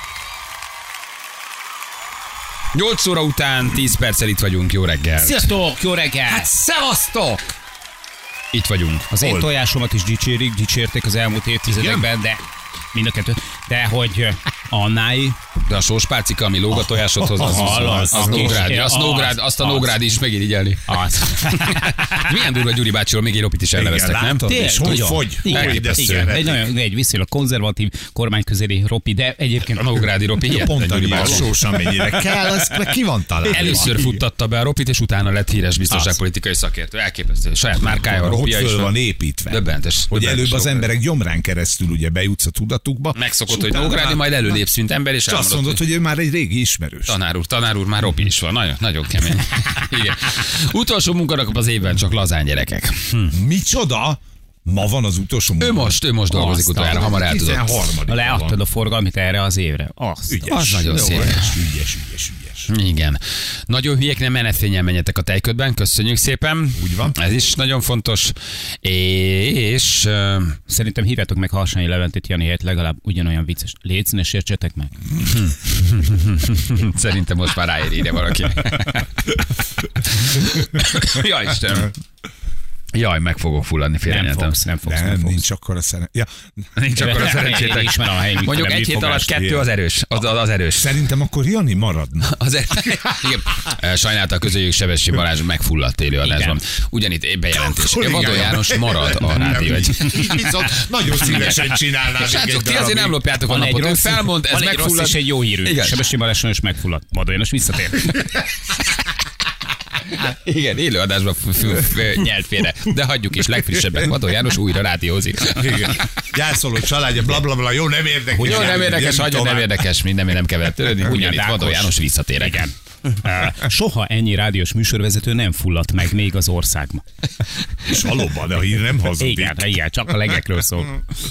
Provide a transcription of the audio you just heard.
Nyolc óra után 10 perccel itt vagyunk, jó reggel. Sziasztok, jó reggel! Hát szevasztok! Itt vagyunk. az én Hol? tojásomat is dicsérik, dicsérték az elmúlt évtizedekben, de mind a kettő. De hogy ö, Annái, Ah, De a sóspálcika, ami lóg a tojásodhoz, az, az, Hallasz, az, az Nógrádi. kis- Azt, az, Nógrád, azt a az. Nógrádi is megint igyelni. Ah, az. Milyen durva Gyuri bácsiról még egy opit is elneveztek, nem? Tényleg, És hogy nagyon. fogy? Igen, Hogy de igen. szőr. Egy, nagyon, egy viszonylag konzervatív kormányközeli ropi, de egyébként A Nógrádi Ropi hihetetlen Pont Gyuri annyi a bácsi. sós, amennyire kell, azt meg ki van találva. Először futtatta be a Ropit, és utána lett híres biztonságpolitikai szakértő. Elképesztő. Saját márkája, a Hogy Ropia is. föl van van. építve. Döbbentes. Hogy döbbentes előbb az dolog. emberek gyomrán keresztül ugye bejutsz a tudatukba. Megszokott, és hogy utána Nógrádi, már- majd előlépsz, mint ember, és És azt elmondod, mondod, hogy ő már egy régi ismerős. Tanár úr, tanár úr, már Robi is van. Nagyon, nagyon kemény. Igen. Utolsó munkanap az évben csak lazán gyerekek. Micsoda? Ma van az utolsó Ő most, ő most dolgozik Aztán, utoljára, hamar el tudott. 13. Ha leadtad a forgalmit erre az évre. Azt. Ügyes. Az nagyon Jó, szép. Ügyes, ügyes, ügyes, ügyes. Igen. Nagyon hülyék, nem menetfényen menjetek a tejködben. Köszönjük szépen. Úgy van. Ez is nagyon fontos. És ö, Szerintem hívjátok meg Harsányi Leventét Jani helyett legalább ugyanolyan vicces. Légy színes, értsetek meg. szerintem most már ráér ide valaki. Jaj, Istenem. Jaj, meg fogok fulladni, Nem félrenyeltem. fogsz, nem fogsz, Nem, nem fogsz. nincs akkor a szere... Ja, Nincs akkor a Én szerencsétek. ismerem a helyünk, Mondjuk nem egy hét alatt műfogást. kettő az erős. Az, az, az erős. szerintem akkor Jani maradna. Az e- Igen. Sajnálta a közöljük Sebesség Balázs megfulladt élő adásban. Ugyanitt bejelentés. Vadó János marad a rádió egy. Viszont nagyon szívesen csinálnád. Srácok, ti azért nem lopjátok a napot. Ő felmond, ez van egy rossz megfulladt. és egy jó hírű. Igen. Igen. Sebesség Balázs is megfulladt. Madó János visszatér. Igen, élő adásban f- f- f- nyelt félre. De hagyjuk is, legfrissebbek. Vadó János újra rádiózik. Gyászoló családja, blablabla, bla, bla, jó, nem érdekes. Jó, nem érdekes, Jön hagyja, tovább. nem érdekes, minden, nem kell törődni. Ugyanitt Dákos. Vadó János visszatér. Igen. Soha ennyi rádiós műsorvezető nem fulladt meg még az országban. És valóban, a hír nem hazudik. Igen, igen, csak a legekről szól.